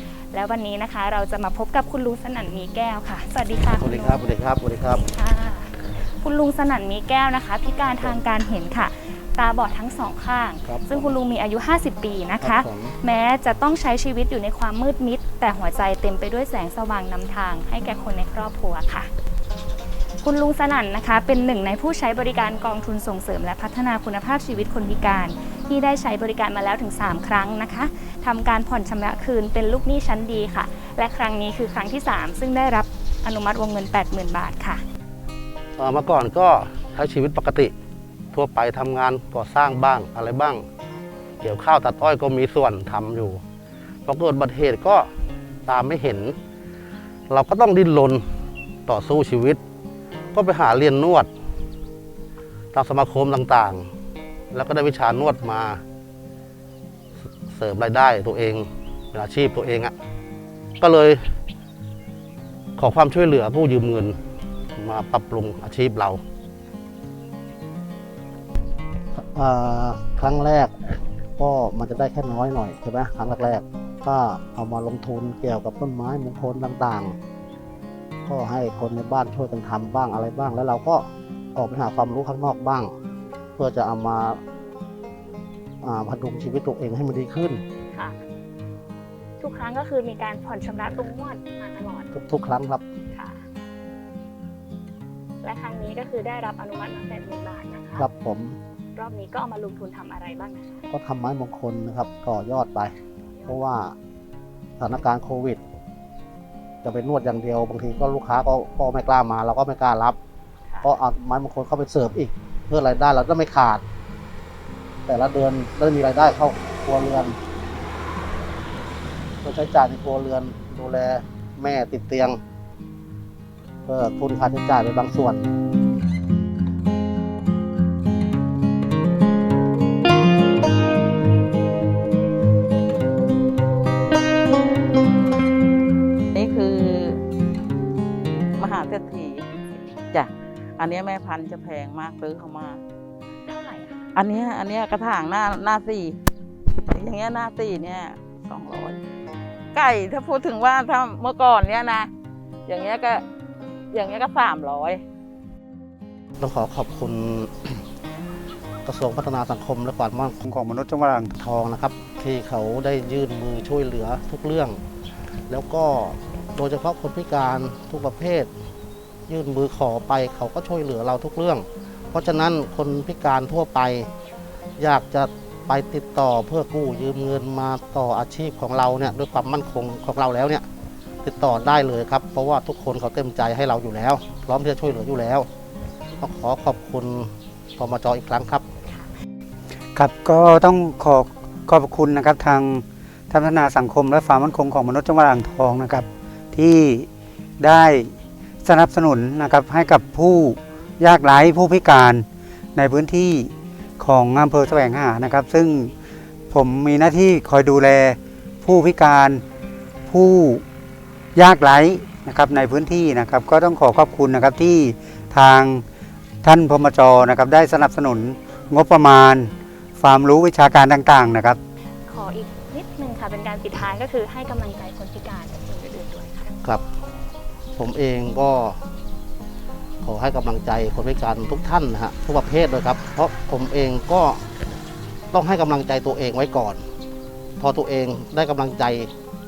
และวันนี้นะคะเราจะมาพบกับคุณลุงสนั่นมีแก้วค่ะ สวัสดีค่ะสวัสดีครับสวัสดีครับสวัสดีครับค่ะคุณลุงสนั่นมีแก้วนะคะ พิการทางการเห็นค่ะ ตาบอดทั้งสองข้างครับซึ่งคุณลุงมีอายุ 50 ปีนะครัคะบผมแม้จะต้องใช้ชีวิตอยู่ในความมืดมิด แต่หัวใจเต็มไปด้วยแสงสว่างนำทาง ให้แก่คนในครอบครัวค่ะคุณลุงสนั่นนะคะ เป็นหนึ่งในผู้ใช้บริการกองทุนส่งเสริมและพัฒนาคุณภาพชีวิตคนพิการ ที่ได้ใช้บริการมาแล้วถึง 3 ครั้งนะคะทำการผ่อนชำระคืนเป็นลูกหนี้ชั้นดีค่ะ และครั้งนี้คือครั้งที่ 3 ซึ่งได้รับอนุมัติวงเงิน 80,000 บาทค่ะเมื่อก่อนก็ใช้ชีวิตปกติ ทั่วไปทำงานก่อสร้างบ้างอะไรบ้าง เกี่ยวข้าวตัดอ้อยก็มีส่วนทำอยู่พอเกิดบัติเหตุก็ตามไม่เห็น เราก็ต้องดิ้นรนต่อสู้ชีวิต ก็ไปหาเรียนนวด ตามสมาคมต่างๆ แล้วก็ได้วิชานวดมา เสริมรายได้ตัวเองเป็นอาชีพตัวเองอะ่ะก็เลย ขอความช่วยเหลือผู้ยืมเงินมาปรับปรุงอาชีพเรา ครั้งแรกก็มันจะได้แค่น้อยหน่อยใช่ไหมครั้งแรกๆก็เอามาลงทุนเกี่ยวกับต้นไม้มงคลต่างๆ ก็ให้คนในบ้านช่วยกันทำบ้างอะไรบ้าง แล้วเราก็ออกไปหาความรู้ข้างนอกบ้าง เพื่อจะเอามาอ่าพดุงชีวิตตัวเองให้มันดีขึ้นค่ะ ทุกครั้งก็คือมีการผ่อนชำระตรงงวดมาตลอดทุกๆครั้งครับค่ะ และครั้งนี้ก็คือได้รับอนุมัติมา80,000บาทนะคะครับผม รอบนี้ก็เอามาลงทุนทำอะไรบ้างนะคะก็ทำไม้มงคลนะครับต่อยอดไป เพราะว่าสถานการณ์โควิด จะไปนวดอย่างเดียว บางทีก็ลูกค้าก็ก็ไม่กล้ามาเราก็ไม่กล้ารับค่ะก็เอาไม้มงคลเข้าไปเสิร์ฟอีกเพื่อรายได้เราจะไม่ขาด แต่ละเดือนได้มีรายได้เข้าครัวเรือนเพื่อใช้จ่ายในครัวเรือนดูแลแม่ติดเตียงเพื่อทุนค่าใช้จ่ายไปบางส่วนนี่คือ มหาเศรษฐีจ้ะ อันเนี้ยแม่พันธุ์จะแพงมากซื้อเข้ามา เท่าไหร่อะคะอันเนี้ยอันเนี้ยกระถางหน้าหน้าสี่อย่างเงี้ยหน้าสี่เนี่ยสองร้อยไก่ถ้าพูดถึงว่าถ้าเมื่อก่อนเนี้ยนะ อย่างเงี้ยก็อย่างเงี้ยก็สามร้อยต้องขอขอบคุณ กระทรวงพัฒนาสังคมและความมั่นคงของมนุษย์จังหวัดอ่างทองนะครับ ที่เขาได้ยื่นมือช่วยเหลือทุกเรื่อง แล้วก็โดยเฉพาะคนพิการทุกประเภท ยื่นมือขอไปเขาก็ช่วยเหลือเราทุกเรื่อง เพราะฉะนั้นคนพิการทั่วไป อยากจะไปติดต่อเพื่อกู้ยืมเงินมาต่ออาชีพของเราเนี่ยด้วยความมั่นคงของเราแล้วเนี่ยติดต่อได้เลยครับ เพราะว่าทุกคนเขาเต็มใจให้เราอยู่แล้ว พร้อมที่จะช่วยเหลืออยู่แล้วก็ขอขอบคุณพมจอีกครั้งครับ ครับก็ต้องขอขอบคุณนะครับทางพัฒนาสังคมและความมั่นคงของมนุษย์จังหวัดอ่างทองนะครับ ที่ได้ สนับสนุนนะครับให้กับผู้ยากไร้ผู้พิการในพื้นที่ของอำเภอแสวงหานะครับ ซึ่งผมมีหน้าที่คอยดูแลผู้พิการผู้ยากไร้นะครับในพื้นที่นะครับ ก็ต้องขอขอบคุณนะครับที่ทางท่านพมจนะครับ ได้สนับสนุนงบประมาณ ความรู้วิชาการต่างๆนะครับ ขออีกนิดนึงค่ะเป็นการปิดท้ายก็คือให้กำลังใจคนพิการและคนอื่นๆด้วยค่ะ ครับ ผมเองก็ ขอให้กำลังใจคนพิการทุกท่านนะฮะทุกประเภทเลยครับ เพราะผมเองก็ต้องให้กำลังใจตัวเองไว้ก่อน พอตัวเองได้กำลังใจ